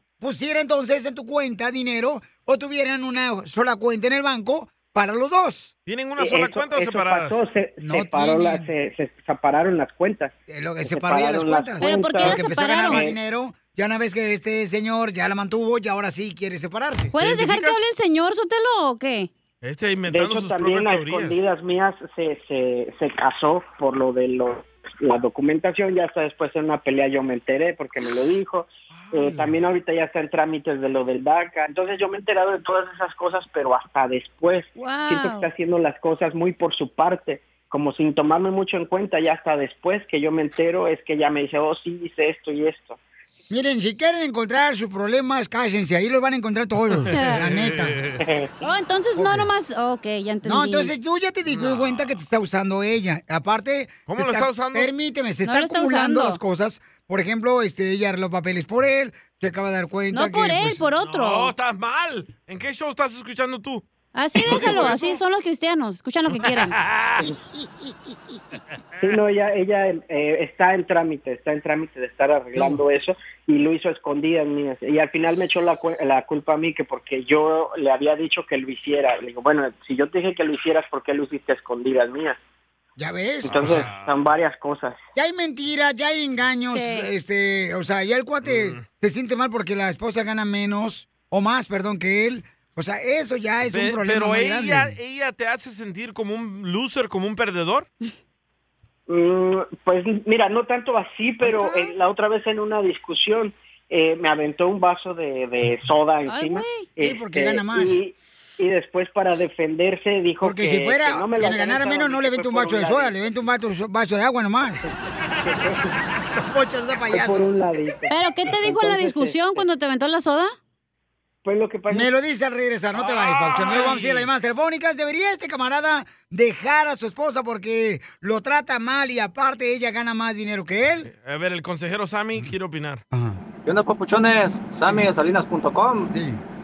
pusiera Pues entonces en tu cuenta dinero o tuvieran una sola cuenta en el banco para los dos. ¿Tienen una sola Eh, Eso- cuenta o eso separadas? pasó, se, No separó tienen. la- se, se separaron las cuentas. Lo que separó ya las cuentas. Porque empezó a ganar más dinero. Ya una vez que este señor ya la mantuvo, y ahora sí quiere separarse. ¿Puedes dejar que hable el señor, Sotelo, o qué? Este De inventando hecho, sus también propias a teorías. escondidas mías se, se, se casó por lo de lo- la documentación. Ya hasta después en una pelea yo me enteré porque me lo dijo. Ah, Eh, también ahorita ya está en trámites de lo del DACA. Entonces yo me he enterado de todas esas cosas, pero hasta después. Wow. Siento que está haciendo las cosas muy por su parte, como sin tomarme mucho en cuenta. Ya hasta después que yo me entero es que ya me dice, oh, sí, hice esto y esto. Miren, si quieren encontrar sus problemas, cállense. Ahí los van a encontrar todos, la neta. No, entonces no nomás. Ok, ya entendí. No, entonces tú ya te di cuenta que te está usando ella. Aparte, ¿Cómo te lo está usando? Permíteme, se No está lo está acumulando usando. las cosas. Por ejemplo, este, ella los papeles por él, se acaba de dar cuenta. que, pues, No, estás mal. ¿En qué show estás escuchando tú? Así déjalo, así son los cristianos. Escuchan lo que quieran. Sí, no, ella, ella eh, está en trámite, está en trámite de estar arreglando eso y lo hizo a escondidas mías. Y al final me echó la, cu- la culpa a mí que porque yo le había dicho que lo hiciera. Le digo, bueno, si yo te dije que lo hicieras, ¿por qué lo hiciste a escondidas mías? Ya ves. Entonces, o sea. son varias cosas. Ya hay mentiras, ya hay engaños, este, o sea, ya el cuate se siente mal porque la esposa gana menos o más, perdón, que él. O sea, eso ya es un Pe- problema pero muy ella, grande. ella te hace sentir como un loser, como un perdedor. Mm, pues mira, no tanto así, pero eh, la otra vez en una discusión eh, me aventó un vaso de, de soda encima. este, güey. Sí, porque gana más. Y, y después para defenderse dijo Porque que si fuera, que que, no me lo le habían ganara echado, menos, no que le fue vente un por vaso de lado. soda, le vente un vato- vaso de agua nomás. Poncho, no sea Fue payaso. por un ladito. ¿Pero qué te dijo en la Entonces, este, discusión cuando te aventó la soda? Pues lo que pasa Me lo dice al regresar, no te vayas, Pauchón. Luego vamos a ir a las llamadas telefónicas. Debería este camarada dejar a su esposa porque lo trata mal y aparte ella gana más dinero que él. A ver, el consejero Sammy quiere opinar. ¿Qué onda, papuchones? Sammy de salinas.com.